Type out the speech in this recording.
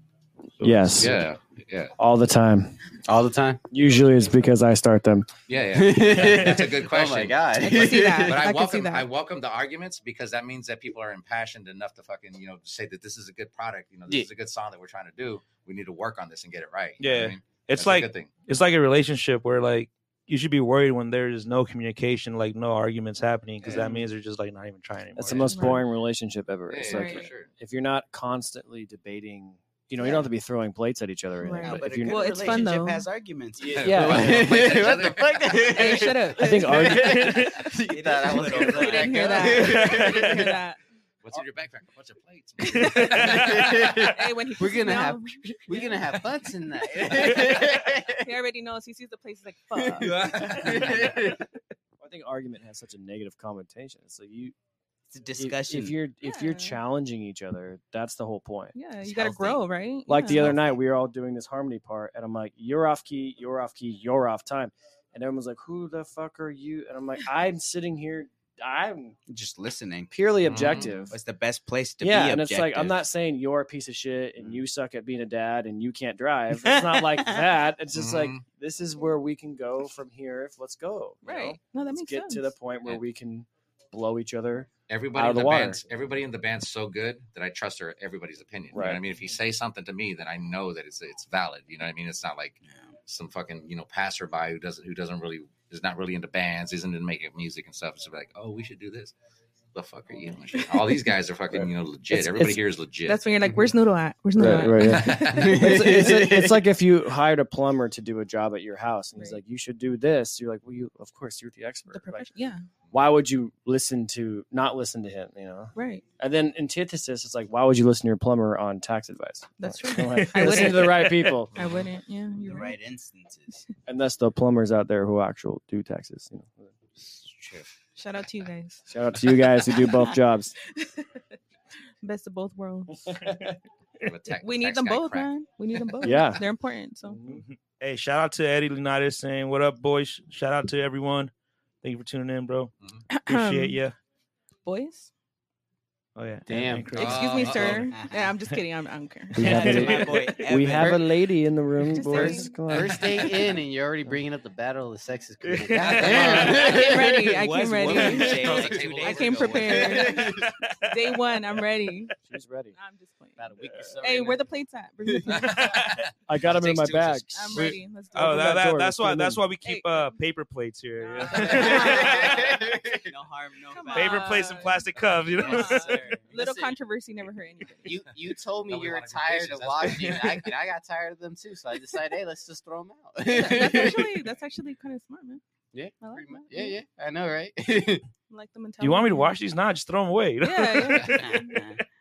Yes, Yeah, yeah, all the time. All the time. Usually, it's because I start them. yeah, yeah. That's a good Oh my question. god. I can see that. But I, I can see welcome that. I welcome the arguments because that means that people are impassioned enough to fucking you know say that this is a good product. You know, this Yeah. is a good song that we're trying to do. We need to work on this and get it right. You know Yeah. what I mean? It's That's a like good thing. it's like a relationship where like you should be worried when there is no communication, like no arguments happening, because that Yeah. means they're just like not even trying anymore. That's the most boring relationship ever. Yeah, It's yeah, like for Right. sure. if you're not constantly debating, you know, you don't have to be throwing plates at each other. Or anything, Right. No, but but if a you're, good Well, it's fun, relationship though. has arguments. Yeah. What the hey, shut up. I think argu- You thought I was It is gonna We didn't hear back that. up? We didn't hear that. What's in your backpack? What's your plates? Hey, when he We're sees- gonna now, have- We're gonna have fun tonight. He already knows. He sees the place. He's like, fuck. I think argument has such a negative connotation. It's like you It's a if- discussion. If, you're if you're Yeah. challenging each other, that's the whole point. Yeah, It's you gotta healthy. grow, right? Like the Yeah. other night, we were all doing this harmony part, and I'm like, "You're off key, you're off key, you're off time," and everyone's like, "Who the fuck are you?" And I'm like, "I'm sitting here, I'm just listening. Mm-hmm. purely Mhm. objective." It's the best place to yeah, be. and it's like I'm objective. not saying you're a piece of shit and you suck at being a dad and you can't drive. It's not like that. It's just Mm-hmm. like Mhm. this is where we can go from here. If let's go, you know? right? No, that Let's makes get sense. to the point where Yeah. we can blow each other. everybody out in of the, the water. band's everybody in the band's so good that I trust her everybody's opinion. You know what Right. I mean, if you say something to me, then I know that it's it's valid. You know what I mean? It's not like some fucking you know passerby who doesn't who doesn't really is not really into bands, isn't into making music and stuff. It's like, oh, we should do this. The fuck are you? All these guys are fucking you know legit. It's- Everybody it's- here is legit. That's when you're like, "Where's Noodle at? Where's Noodle Right, right, at?" yeah. it's, it's, it's like if you hired a plumber to do a job at your house, and he's like, "You should do this." You're like, "Well, you of course you're the expert. Like, yeah, why would you listen to not listen to him? You know." right. And then antithesis is like, why would you listen to your plumber on tax advice? That's Like, true. like, I listen to the wouldn't. right people, I wouldn't. Yeah, the you're right right. instances. and that's the plumbers out there who actually do taxes. You know. Shout out to you guys. Shout out to you guys who do both jobs. Best of both worlds. a tech- we need tax them guy both, crack. Mm-hmm. man. We need them both. Yeah. they're important. So Hey, shout out to Eddie Leonidas saying, What up, boys? Shout out to everyone. Thank you for tuning in, bro. Mm-hmm. Appreciate you. boys. Oh, yeah. Damn. And Chris. Excuse me, uh-oh. sir. Yeah, I'm just kidding. I'm, I don't care. We have, That's my a, boy. we Evan. have a lady in the room, Just boys. saying. Come on. First day in, and you're already bringing up the battle of the sexes. God I came damn. ready. I Was came ready. woman shaming Throws the two table days I came ago. prepared. Day one, I'm ready. She's ready. I'm just playing. About a week or so Hey, in. where the plates at? Bring the plates. I got him in Takes my two is bag. just- I'm We- ready. Let's do Oh, it. Open that that, that- door, that's come why. on That's in. why we keep Hey. uh, paper plates here. Ah. yeah. no harm, no Come foul. paper plates and plastic cups. You know. Yes, sir. Little Listen. controversy never hurt anybody. You you told me Nobody you were wanted to tired dishes, of that's watching, and why. I, and I got tired of them too. So I decided, hey, let's just throw them out. that's actually that's actually kind of smart, man. yeah, I like pretty much. that, yeah, yeah. yeah. I know, right? I like the mentality. Do you want me to wash these? Nah, just throw them away. you know? Yeah, yeah.